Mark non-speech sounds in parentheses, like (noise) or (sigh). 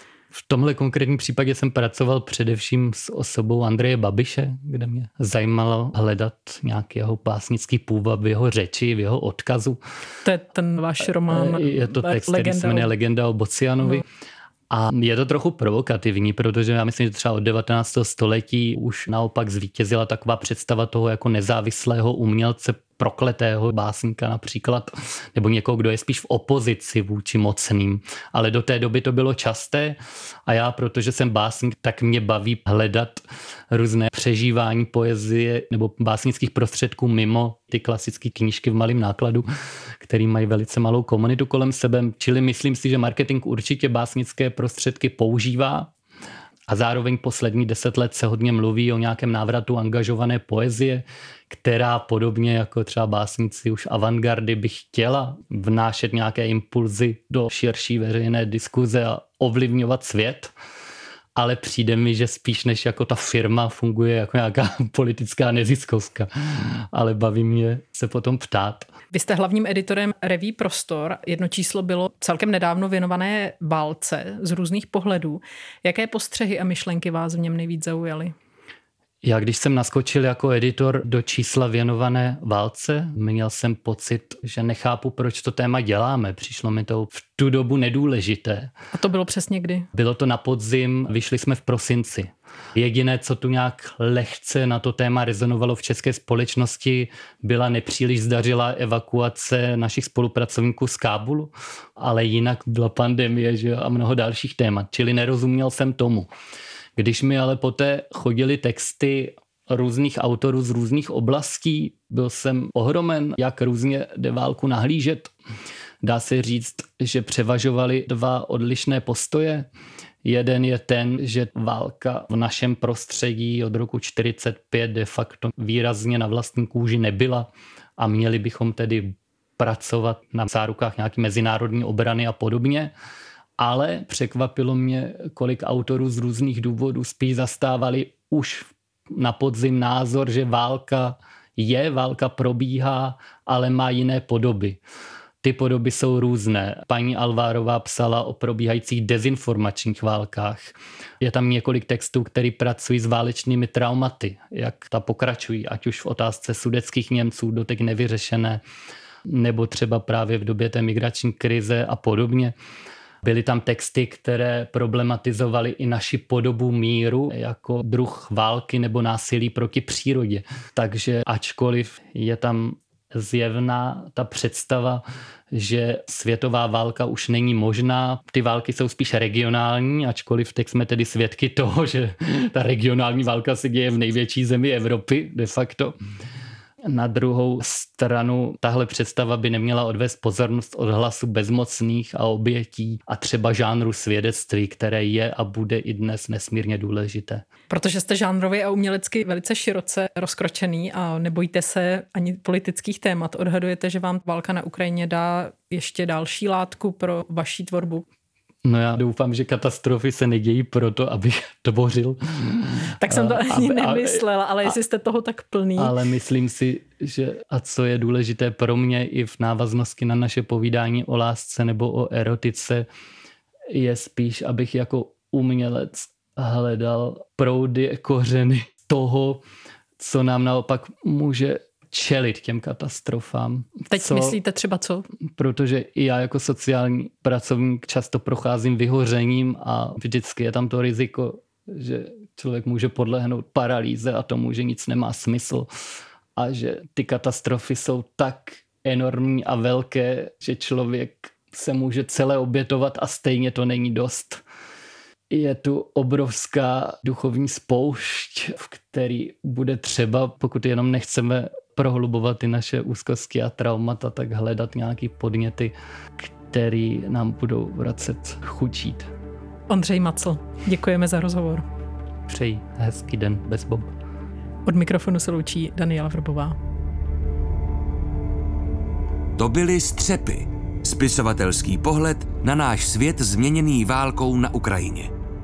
V tomhle konkrétním případě jsem pracoval především s osobou Andreje Babiše, kde mě zajímalo hledat nějaký jeho pásnický půvab v jeho řeči, v jeho odkazu. To je ten váš román. Je to text, který se jmenuje Legenda o Bocianovi. No. A je to trochu provokativní, protože já myslím, že třeba od 19. století už naopak zvítězila taková představa toho jako nezávislého umělce prokletého básníka například, nebo někoho, kdo je spíš v opozici vůči mocným. Ale do té doby to bylo časté a já, protože jsem básník, tak mě baví hledat různé přežívání poezie nebo básnických prostředků mimo ty klasické knížky v malém nákladu, který mají velice malou komunitu kolem sebe. Čili myslím si, že marketing určitě básnické prostředky používá, a zároveň poslední deset let se hodně mluví o nějakém návratu angažované poezie, která podobně jako třeba básníci už avantgardy by chtěla vnášet nějaké impulzy do širší veřejné diskuze a ovlivňovat svět ale přijde mi, že spíš než jako ta firma funguje jako nějaká (laughs) politická neziskovka. Ale baví mě se potom ptát. Vy jste hlavním editorem reví Prostor. Jedno číslo bylo celkem nedávno věnované válce z různých pohledů. Jaké postřehy a myšlenky vás v něm nejvíc zaujaly? Já když jsem naskočil jako editor do čísla věnované válce, měl jsem pocit, že nechápu, proč to téma děláme. Přišlo mi to v tu dobu nedůležité. A to bylo přesně kdy? Bylo to na podzim, vyšli jsme v prosinci. Jediné, co tu nějak lehce na to téma rezonovalo v české společnosti, byla nepříliš zdařilá evakuace našich spolupracovníků z Kábulu, ale jinak byla pandemie že, a mnoho dalších témat, čili nerozuměl jsem tomu. Když mi ale poté chodili texty různých autorů z různých oblastí, byl jsem ohromen, jak různě jde válku nahlížet. Dá se říct, že převažovaly dva odlišné postoje. Jeden je ten, že válka v našem prostředí od roku 45 de facto výrazně na vlastní kůži nebyla a měli bychom tedy pracovat na zárukách nějaké mezinárodní obrany a podobně ale překvapilo mě, kolik autorů z různých důvodů spíš zastávali už na podzim názor, že válka je, válka probíhá, ale má jiné podoby. Ty podoby jsou různé. Paní Alvárová psala o probíhajících dezinformačních válkách. Je tam několik textů, které pracují s válečnými traumaty, jak ta pokračují, ať už v otázce sudeckých Němců, dotek nevyřešené, nebo třeba právě v době té migrační krize a podobně. Byly tam texty, které problematizovaly i naši podobu míru jako druh války nebo násilí proti přírodě. Takže ačkoliv je tam zjevná ta představa, že světová válka už není možná. Ty války jsou spíš regionální, ačkoliv teď jsme tedy svědky toho, že ta regionální válka se děje v největší zemi Evropy de facto. Na druhou stranu tahle představa by neměla odvést pozornost od hlasu bezmocných a obětí a třeba žánru svědectví, které je a bude i dnes nesmírně důležité. Protože jste žánrově a umělecky velice široce rozkročený a nebojíte se ani politických témat. Odhadujete, že vám válka na Ukrajině dá ještě další látku pro vaší tvorbu? No já doufám, že katastrofy se nedějí proto, abych (laughs) tvořil. Tak jsem to ani a, nemyslela, ale jestli jste toho tak plný. Ale myslím si, že a co je důležité pro mě i v návaznosti na naše povídání o lásce nebo o erotice, je spíš, abych jako umělec hledal proudy, kořeny toho, co nám naopak může čelit těm katastrofám. Teď co, myslíte třeba co? Protože i já jako sociální pracovník často procházím vyhořením a vždycky je tam to riziko, že člověk může podlehnout paralýze a tomu, že nic nemá smysl a že ty katastrofy jsou tak enormní a velké, že člověk se může celé obětovat a stejně to není dost. Je tu obrovská duchovní spoušť, v který bude třeba, pokud jenom nechceme prohlubovat ty naše úzkosti a traumata, tak hledat nějaký podněty, který nám budou vracet chučít. Ondřej Macl, děkujeme za rozhovor. Přeji hezký den bez Bob. Od mikrofonu se loučí Daniela Vrbová. To byly Střepy, spisovatelský pohled na náš svět změněný válkou na Ukrajině.